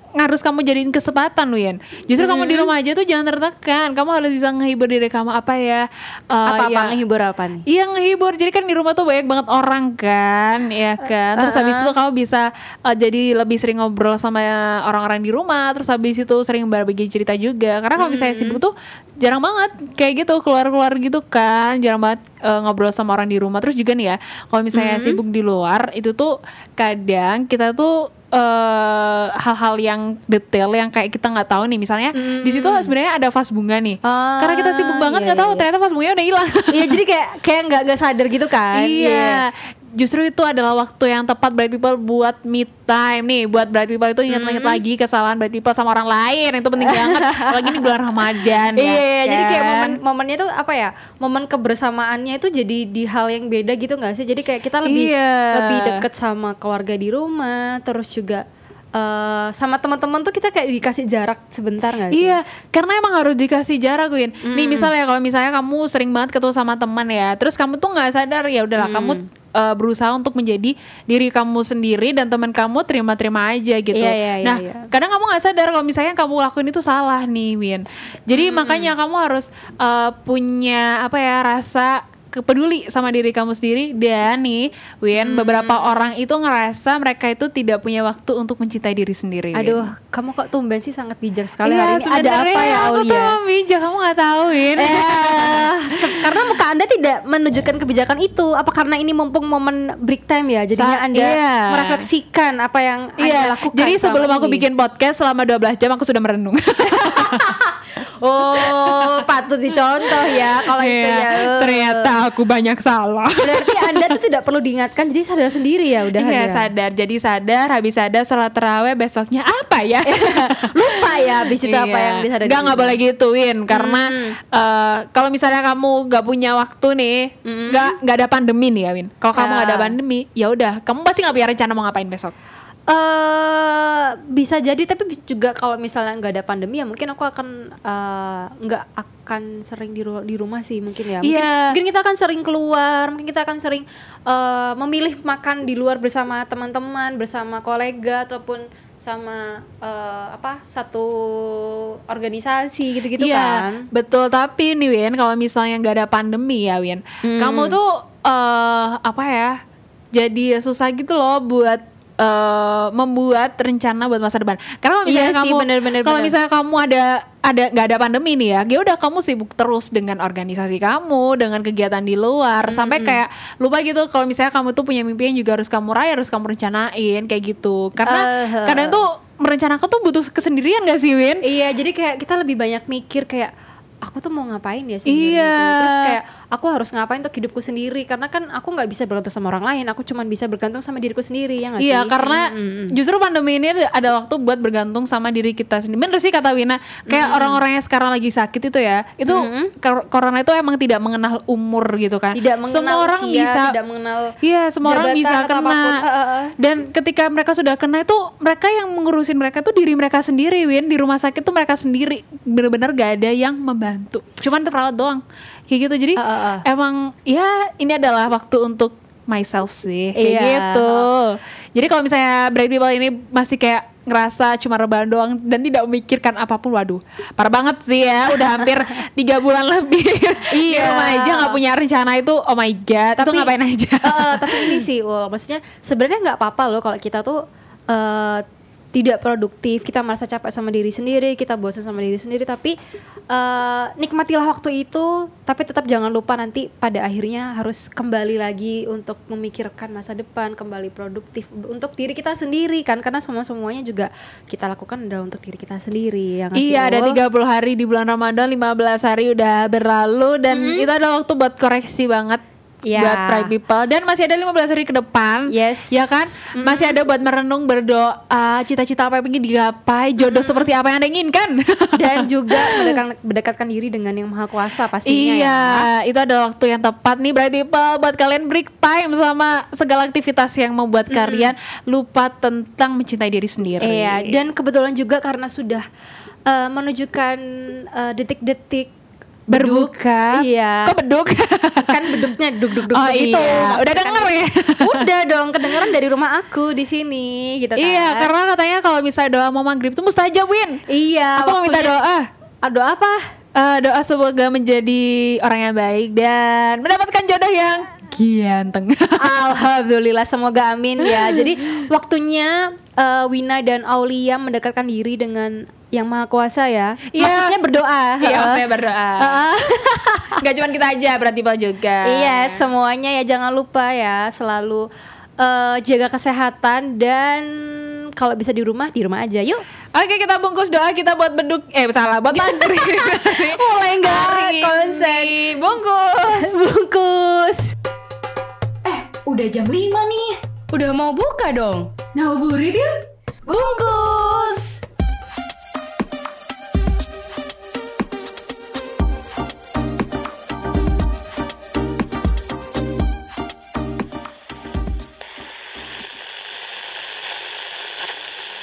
harus kamu jadiin kesempatan Win. Justru kamu di rumah aja tuh jangan tertekan. Kamu harus bisa ngehibur diri kamu apa ya? Eh, apa apa ya- ngehibur apa nih Iya ngehibur. Jadi kan di rumah tuh banyak banget orang kan, ya kan. Terus habis itu kamu bisa uh, jadi lebih sering ngobrol sama orang-orang di rumah. Terus habis itu sering berbagi cerita juga. Karena kalau misalnya sibuk tuh jarang banget kayak gitu keluar-keluar gitu kan. Jarang banget uh, ngobrol sama orang di rumah. Terus juga nih ya, kalau misalnya sibuk di luar itu tuh kadang kita tuh eh, hal-hal yang detail yang kayak kita nggak tahu nih. Misalnya di situ sebenarnya ada vas bunga nih. Ah, karena kita sibuk banget iya, nggak tahu iya. ternyata vas bunganya udah hilang. Iya jadi kayak kayak nggak nggak sadar gitu kan? Iya. Justru itu adalah waktu yang tepat bright people buat me time nih. Buat bright people itu ingat-ingat lagi kesalahan bright people sama orang lain. Itu penting banget. Apalagi ini bulan Ramadan ya. iya, jadi kayak kan? momen momennya tuh apa ya? Momen kebersamaannya itu jadi di hal yang beda gitu nggak sih? Jadi kayak kita lebih Iya. lebih deket sama keluarga di rumah, terus juga eh, sama teman-teman tuh kita kayak dikasih jarak sebentar nggak sih? Iya, karena emang harus dikasih jarak, Win. Nih misalnya kalau misalnya kamu sering banget ketemu sama teman ya, terus kamu tuh nggak sadar ya udahlah kamu uh, berusaha untuk menjadi diri kamu sendiri dan teman kamu terima-terima aja gitu. Iya, iya, iya, nah, iya. kadang kamu nggak sadar kalau misalnya yang kamu lakuin itu salah nih, Win. Jadi makanya kamu harus uh, punya apa ya rasa peduli sama diri kamu sendiri dan nih Win beberapa orang itu ngerasa mereka itu tidak punya waktu untuk mencintai diri sendiri Win. Aduh, kamu kok tumben sih sangat bijak sekali Iya, hari ini. Ada apa ya Aku tuh Aulia? bijak, kamu gak tahuin. Eh, se- karena muka anda tidak menunjukkan kebijakan itu. Apa karena ini mumpung momen break time ya? Jadinya Sa- anda iya. merefleksikan apa yang anda Iya, lakukan. jadi sebelum aku ini. bikin podcast selama 12 jam aku sudah merenung. Oh, patut dicontoh ya kalau itu Iya, ya. eh. Ternyata aku banyak salah. Berarti anda tuh tidak perlu diingatkan, jadi sadar sendiri ya udah. Iya ya. sadar, jadi sadar, habis sadar sholat terawih besoknya apa ya? Lupa ya, habis itu apa Iya. yang disadari. Nggak, nggak boleh gituin karena Hmm. eh, kalau misalnya kamu nggak punya waktu nih, nggak nggak ada pandemi nih ya Win. Kalau kamu nggak ada Ya. pandemi, ya udah, kamu pasti nggak punya rencana mau ngapain besok. Eh bisa jadi tapi juga kalau misalnya nggak ada pandemi ya mungkin aku akan eh, nggak akan sering di, ru- di rumah sih mungkin ya mungkin, Iya. mungkin kita akan sering keluar mungkin kita akan sering eh, memilih makan di luar bersama teman-teman bersama kolega ataupun sama eh, apa satu organisasi gitu-gitu Iya, kan betul. Tapi nih Win, kalau misalnya nggak ada pandemi ya Win, Hmm. kamu tuh eh apa ya? Jadi susah gitu loh buat eh membuat rencana buat masa depan. Karena kalau misalnya Iya sih, kamu, kalau misalnya kamu ada ada nggak ada pandemi nih ya, ya udah kamu sibuk terus dengan organisasi kamu, dengan kegiatan di luar, sampai kayak lupa gitu kalau misalnya kamu tuh punya mimpi yang juga harus kamu raih, harus kamu rencanain kayak gitu. Karena Eh, kadang tuh merencanakan tuh butuh kesendirian gak sih Win? Iya, jadi kayak kita lebih banyak mikir kayak aku tuh mau ngapain ya sebenarnya Iya. gitu. Terus kayak aku harus ngapain untuk hidupku sendiri karena kan aku nggak bisa bergantung sama orang lain, aku cuma bisa bergantung sama diriku sendiri ya Iya sih? karena Mm, mm, mm. justru pandemi ini ada- ada waktu buat bergantung sama diri kita sendiri. Bener sih kata Wina, kayak orang-orang yang sekarang lagi sakit itu ya, itu kor- corona itu emang tidak mengenal umur gitu kan. tidak mengenal semua orang usia, bisa tidak mengenal Iya, semua orang bisa kena. Dan ketika mereka sudah kena itu mereka yang mengurusin mereka tuh diri mereka sendiri, Win. Di rumah sakit tuh mereka sendiri. Bener-bener gak ada yang membantu. Cuman perawat doang. Kayak gitu. Jadi Eh, eh, eh. emang ya ini adalah waktu untuk myself sih kayak Iya. gitu. Jadi kalau misalnya bright people ini masih kayak ngerasa cuma rebahan doang dan tidak memikirkan apa pun. Waduh, parah banget sih ya. Udah hampir tiga bulan lebih di Iya. rumah aja nggak punya rencana itu. Oh my god, itu Tapi- ngapain aja? Eh, tapi ini sih, Ul, maksudnya sebenarnya nggak apa-apa loh kalau kita tuh eh, tidak produktif, kita merasa capek sama diri sendiri, kita bosan sama diri sendiri, tapi eh, nikmatilah waktu itu, tapi tetap jangan lupa nanti pada akhirnya harus kembali lagi untuk memikirkan masa depan, kembali produktif untuk diri kita sendiri kan, karena semua semuanya juga kita lakukan udah untuk diri kita sendiri. Ya sih, Iya, ada Ul? 30 hari di bulan Ramadan, 15 hari udah berlalu dan itu adalah waktu buat koreksi banget Iya. buat pride people dan masih ada 15 hari ke depan. Yes. Ya kan? Masih ada buat merenung, berdoa, cita-cita apa yang ingin digapai, jodoh seperti apa yang Anda inginkan. dan juga mendekat- mendekatkan diri dengan yang maha kuasa pastinya iya, ya. itu adalah waktu yang tepat nih bright people buat kalian break time sama segala aktivitas yang membuat kalian lupa tentang mencintai diri sendiri. Iya, dan kebetulan juga karena sudah eh, menunjukkan eh, detik-detik berbuka. Iya. Kok beduk? kan beduknya duk duk duk Oh gitu. iya, udah Kan- denger ya? Udah dong, kedengeran dari rumah aku di sini gitu kan. Iya, karena katanya kalau misalnya doa mau maghrib itu mustajab, Win. Iya, Aku mau minta doa. Ah, doa apa? Eh, doa semoga menjadi orang yang baik dan mendapatkan jodoh yang ganteng. Alhamdulillah semoga amin ya. Jadi waktunya eh, Wina dan Aulia mendekatkan diri dengan yang maha kuasa ya. Iya. Maksudnya berdoa. Iya, saya berdoa. Heeh. Gak cuma kita aja, berarti Pak juga. Iya, semuanya ya jangan lupa ya selalu eh, jaga kesehatan dan kalau bisa di rumah di rumah aja. Yuk. Oke, kita bungkus doa kita buat beduk. Eh, salah, buat maghrib. Mulai nggak konsen. Bungkus. Bungkus. Eh, udah jam 5 nih. Udah mau buka dong. Ngabuburit yuk. Bungkus.